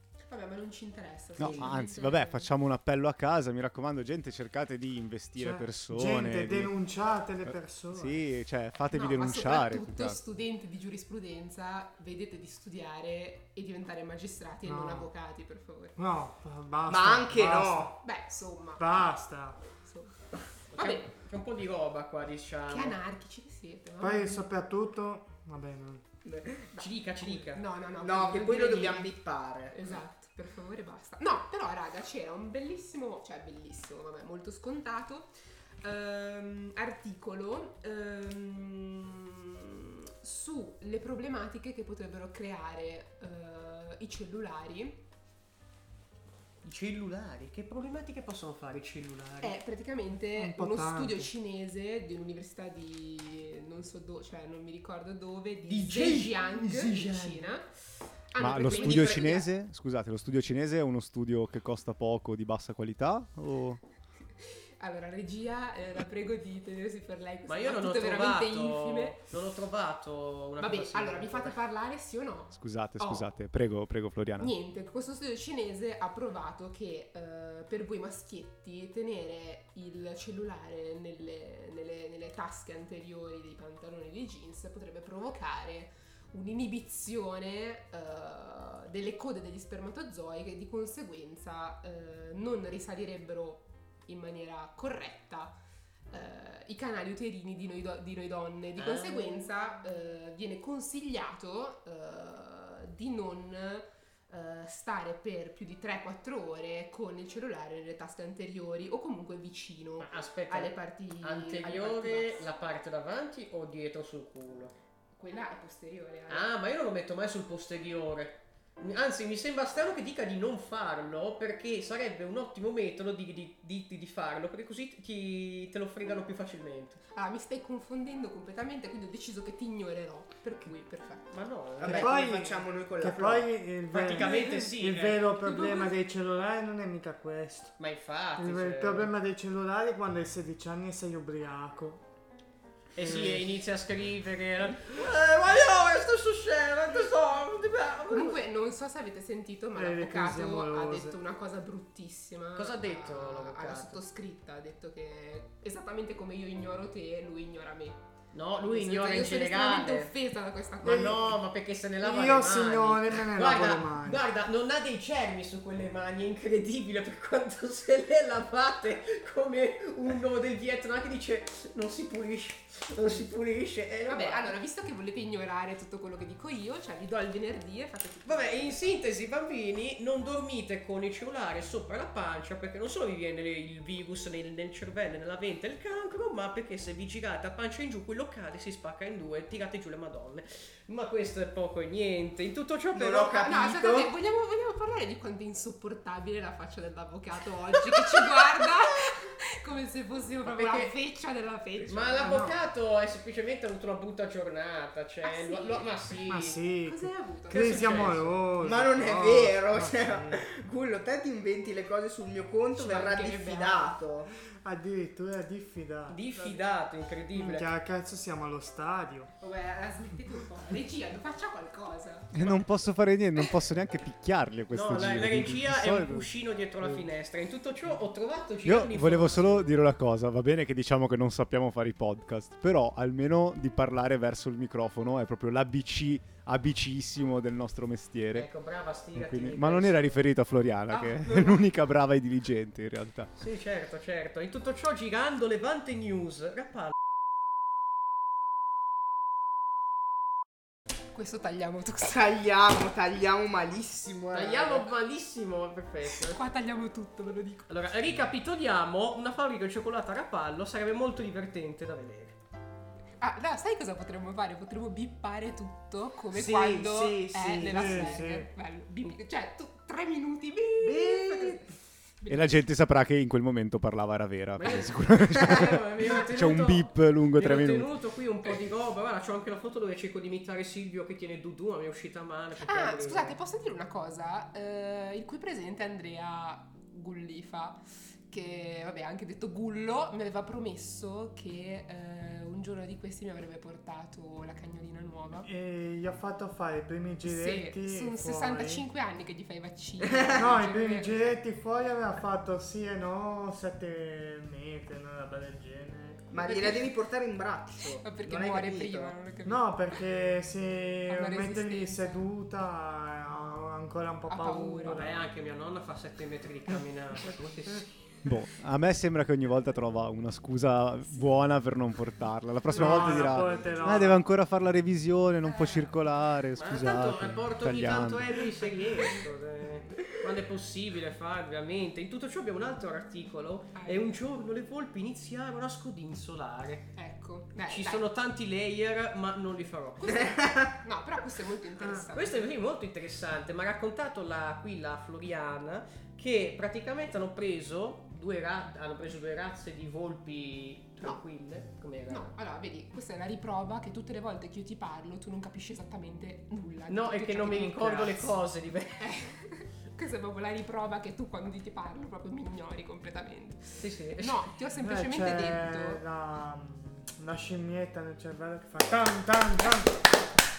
Vabbè, ma non ci interessa. No, sì. anzi, vabbè, facciamo un appello a casa, mi raccomando, gente, cercate di Cioè, investire persone. Gente, di- denunciate le Eh, persone. Sì, cioè, fatevi No, denunciare. Ma più che soprattutto altro. studenti di giurisprudenza, vedete di studiare e diventare magistrati e No. non avvocati, per favore. No, basta. ma anche basta, no. Beh, insomma. Basta. insomma. Vabbè, C'è, c'è un po' di roba qua, che diciamo. anarchici che siete. mamma mia. Ah. Poi soprattutto... Vabbè, non... Ci dica, ci dica. No, no, no. No, che poi lo quello dobbiamo bippare. Esatto, per favore basta. No, però raga, c'era un bellissimo, cioè bellissimo, vabbè, molto scontato ehm, articolo ehm, sulle problematiche che potrebbero creare eh, i cellulari I cellulari, che problematiche possono fare i cellulari? È Un praticamente po' uno tanti. studio cinese di un'università di non so dove, cioè non mi ricordo dove, di, Di Zhejiang, in Zhejiang. Cina. Ma Hanno lo praticamente- studio cinese, scusate, lo studio cinese è uno studio che costa poco, di bassa qualità? O... Allora, regia, eh, la prego di tenersi per lei queste Ma io non ho battute veramente trovato. infime. Non ho trovato una Vabbè, cosa simile. allora mi fate parlare sì o no? Scusate, Oh. scusate, prego, prego Floriana. Niente, questo studio cinese ha provato che eh, per voi maschietti tenere il cellulare nelle, nelle- nelle tasche anteriori dei pantaloni e dei jeans potrebbe provocare un'inibizione eh, delle code degli spermatozoi che di conseguenza eh, non risalirebbero in maniera corretta eh, i canali uterini di noi, do- di noi donne. Di Ah. conseguenza eh, viene consigliato eh, di non eh, stare per più di 3-4 ore con il cellulare nelle tasche anteriori o comunque vicino Ma Ah, aspetta, alle parti alle anteriore parti basse. la parte davanti o dietro sul culo? Quella è posteriore. Ale. Ah, ma io non lo metto mai sul posteriore. Anzi, mi sembra strano che dica di non farlo perché sarebbe un ottimo metodo di, di- di- di- di farlo perché così ti- te lo fregano più facilmente. Ah, mi stai confondendo completamente, quindi ho deciso che ti ignorerò. Per cui, perfetto. Ma no, Vabbè, Che come poi- facciamo noi con la Che flora? poi il, ver- Praticamente sì, il eh. vero problema dei cellulari non è mica questo. ma infatti. Il, cioè- il problema dei cellulari è quando hai 16 anni e sei ubriaco. E si Eh inizia a scrivere. Eh, ma io sto su scena, tesoro, ti prego. Comunque non so se avete sentito, ma Eh, le crisi l'avvocato ha amorose. detto una cosa bruttissima. Cosa ha detto a- l'avvocato? Alla sottoscritta ha detto che esattamente come io ignoro te, lui ignora me. No, Nel lui senso, ignora in Io sono estremamente generale. offesa da questa Ma cosa. no, ma perché se ne lava le Eh, Io, mani. signore, me ne lavo Guarda, le mani. guarda, non ha dei cerni su quelle mani, è incredibile per quanto se le lavate come uno del Vietnam che dice non si pulisce, non si pulisce. Eh, E Vabbè, allora, visto che volete ignorare tutto quello che dico io, cioè vi do il venerdì e fate tutto. Vabbè, in sintesi, bambini, non dormite con il cellulare sopra la pancia perché non solo vi viene il virus nel, nel cervello, nella vente, il cancro, ma perché se vi girate a pancia in giù, quello cade, si spacca in due, tirate giù le madonne. Ma questo è poco e niente. In tutto ciò, però, ho capito. No, aspettate, vogliamo, vogliamo parlare di quanto è insopportabile la faccia dell'avvocato oggi che ci guarda come se fossimo Ma proprio la perché- feccia della feccia. Ma l'avvocato è semplicemente avuto una brutta giornata, cioè, Ah, sì? lo- lo- ma sì. Ma sì, Cosa hai avuto? Che- crisi successo? amorosa. Ma non è no, vero, ma cioè, sì. Gullo, te ti inventi le cose sul mio conto, Ci verrà mancherebbe diffidato. Addirittura diffidato. Diffidato, incredibile. Minchia, cazzo siamo allo stadio. Vabbè, smettete un po'. Regia, faccia qualcosa. E non posso fare niente, non posso neanche picchiarli a questo No, la, giro. la quindi di regia è un solito- cuscino dietro la finestra. In tutto ciò ho trovato Io gironi volevo solo dire una cosa, va bene che diciamo che non sappiamo fare i podcast, però almeno di parlare verso il microfono è proprio l'ABC, abicissimo del nostro mestiere. Ecco, brava E Stigati. quindi- ma non era riferito a Floriana, Ah, che no. è l'unica brava e diligente in realtà. Sì, certo, certo. In tutto ciò girando Levante News. Rapallo. Questo tagliamo tutto. Tagliamo, tagliamo malissimo. eh. Tagliamo malissimo, perfetto. Qua tagliamo tutto, ve lo dico. Allora, ricapitoliamo, una fabbrica di cioccolato a Rapallo sarebbe molto divertente da vedere. Ah, no, sai cosa potremmo fare? Potremmo bippare tutto come Sì, quando sì, è sì, nella sì, serie. sì. Bello, bip- Cioè, tu, tre minuti. bip, Bip. così. E la gente saprà che in quel momento parlava Ravera. Beh, quindi sicuramente Eh, mi ero C'è un tenuto- beep lungo tre Mi minuti. ho tenuto qui un po' di roba, guarda, c'ho anche la foto dove cerco di imitare Silvio che tiene Dudu, ma mi è uscita male. perché- Ah, scusate, posso dire una cosa? Eh, il qui presente Andrea Gullifa, che vabbè, ha anche detto Gullo, mi aveva promesso che eh, un giorno di questi mi avrebbe portato la cagnolina nuova. E gli ho fatto fare i primi giretti. Sì, sono fuori. 65 anni che gli fai i vaccini. No, Cioè, i primi eh, giretti fuori aveva fatto sì e no, 7 metri, una roba del genere. Ma gliela devi portare in braccio. Ma perché non hai muore capito? Eh, prima, non ho capito. No, perché se Ha una metterli resistenza. seduta ha ancora un po' Ha paura. paura. Eh, Vabbè, anche mia nonna fa 7 metri di camminata. come che si- Boh, a me sembra che ogni volta trova una scusa buona per non portarla. La prossima No, volta la dirà: porterò. Ah, deve ancora fare la revisione, non Eh. può circolare. Ma tanto Scusate. rapporto ogni tagliando. tanto Henry se riesco. se- Quando è possibile farlo, ovviamente. In tutto ciò abbiamo un altro articolo. Ah, eh. E un giorno le volpi iniziarono a scodinzolare. Ecco, dai, Ci dai. sono tanti layer, ma non li farò. Ah. No, però questo è molto interessante. Questo è molto interessante, mi ha raccontato la, qui la Floriana che praticamente hanno preso due, ra- hanno preso due razze di volpi tranquille, com'era? No, allora, vedi, questa è la riprova che tutte le volte che io ti parlo tu non capisci esattamente nulla. di No, tutto è che ciò non mi dico. ricordo le cose di me. Eh, Questa è proprio la riprova che tu quando ti parlo proprio mi ignori completamente. Sì, sì. No, ti ho semplicemente Eh, c'è detto. La, la scimmietta nel cervello che fa tan tan tan.